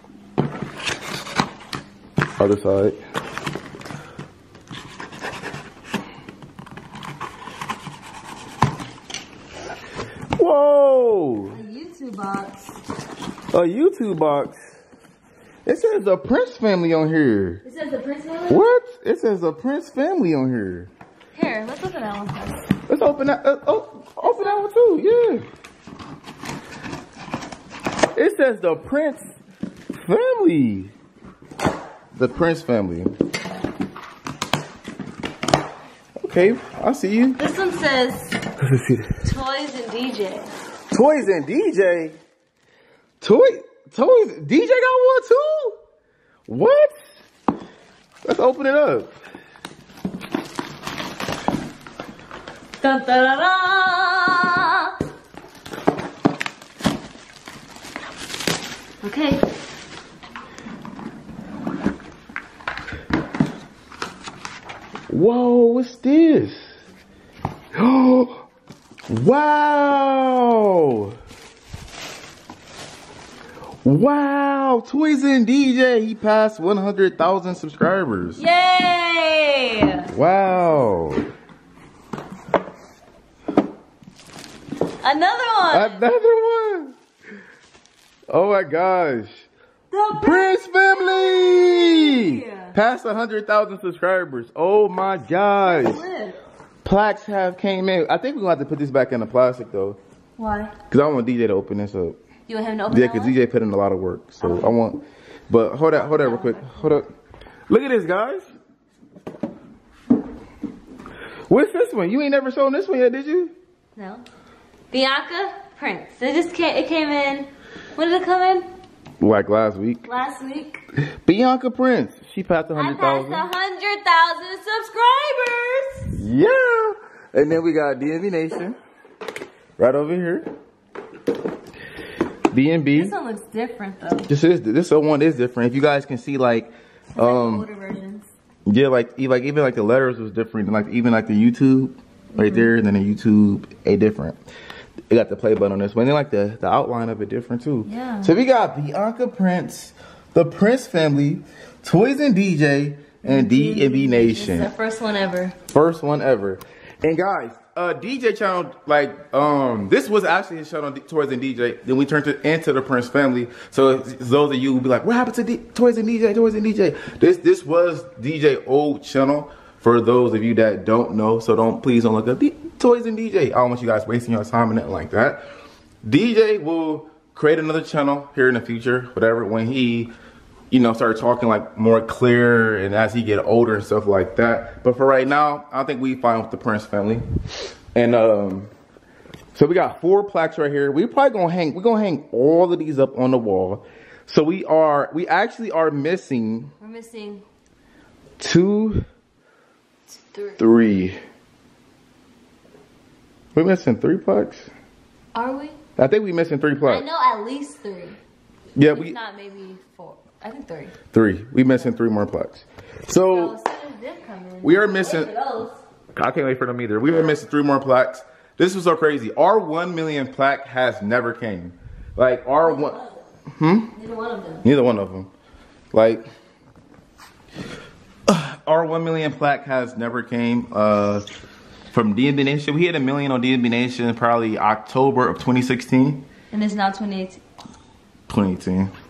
Other side. Whoa! A YouTube box. A YouTube box. It says the Prince family on here. It says the Prince family? What? It says the Prince family on here. Here, let's open that one first. Let's open that. Uh, oh, open that one too. Yeah. It says the Prince family. The Prince family. Okay, I'll see you. This one says Let's see that. Toys and DJ. Toys and DJ. Toy, toys. DJ got one too. What? Let's open it up. Dun, dun, dun, dun. Okay. Whoa, what's this? Wow. Wow, Toys and DJ, he passed 100,000 subscribers. Yay! Wow. Another one. Another one. Oh my gosh. the Prince family! Yeah. Past 100,000 subscribers. Oh my gosh. Plaques have came in. I think we're to have to put this back in the plastic though. Why? Because I want DJ to open this up. You want him to open Yeah, because? DJ put in a lot of work. So I want, but hold up, hold up real quick. Hold up. Look at this, guys. What's this one? You ain't never shown this one yet, did you? No. Biannca Prince. It just came. It came in. When did it come in? Like last week. Last week. Biannca Prince. She passed I passed 100,000. a hundred thousand subscribers. Yeah. And then we got DNB Nation. Right over here. DNB. This one looks different though. This is this one is different. If you guys can see, like, um, older versions. yeah, like like even like the letters was different. Like even like the YouTube right there, and then the YouTube a different. It got the play button on this one. And then like the the outline of it different too. Yeah. So we got Biannca Prince, the Prince family, Toys and DJ, and D and B This is the first one ever. First one ever. And guys, uh, DJ channel, like, um, this was actually his channel, on Toys and DJ. Then we turned it into the Prince family. So those of you will be like, what happened to D- Toys and DJ, Toys and DJ? This, this was DJ old channel for those of you that don't know. So don't, please don't look up D- Toys and DJ. I don't want you guys wasting your time and nothing like that. DJ will create another channel here in the future, whatever, when he, you know, start talking like more clear and as he get older and stuff like that. But for right now, I think we fine with the Prince family. And um so we got four plaques right here. We probably gonna hang we're gonna hang all of these up on the wall. So we are we actually are missing We're missing two, three. three. We're missing three plaques? Are we? I think we missing three plaques. I know at least three. Yeah, If we not, maybe four. I think three. three. We missing three more plaques. So So as soon as them come in, we are missing. I can't wait for them either. We were missing three more plaques. This was so crazy. Our one million plaque has never came. Like our one, Neither one of them. neither one of them. Like our one million plaque has never came. Uh, from DNB Nation, we hit a million on DNB Nation probably October of 2016, And it's now 2018. 2018.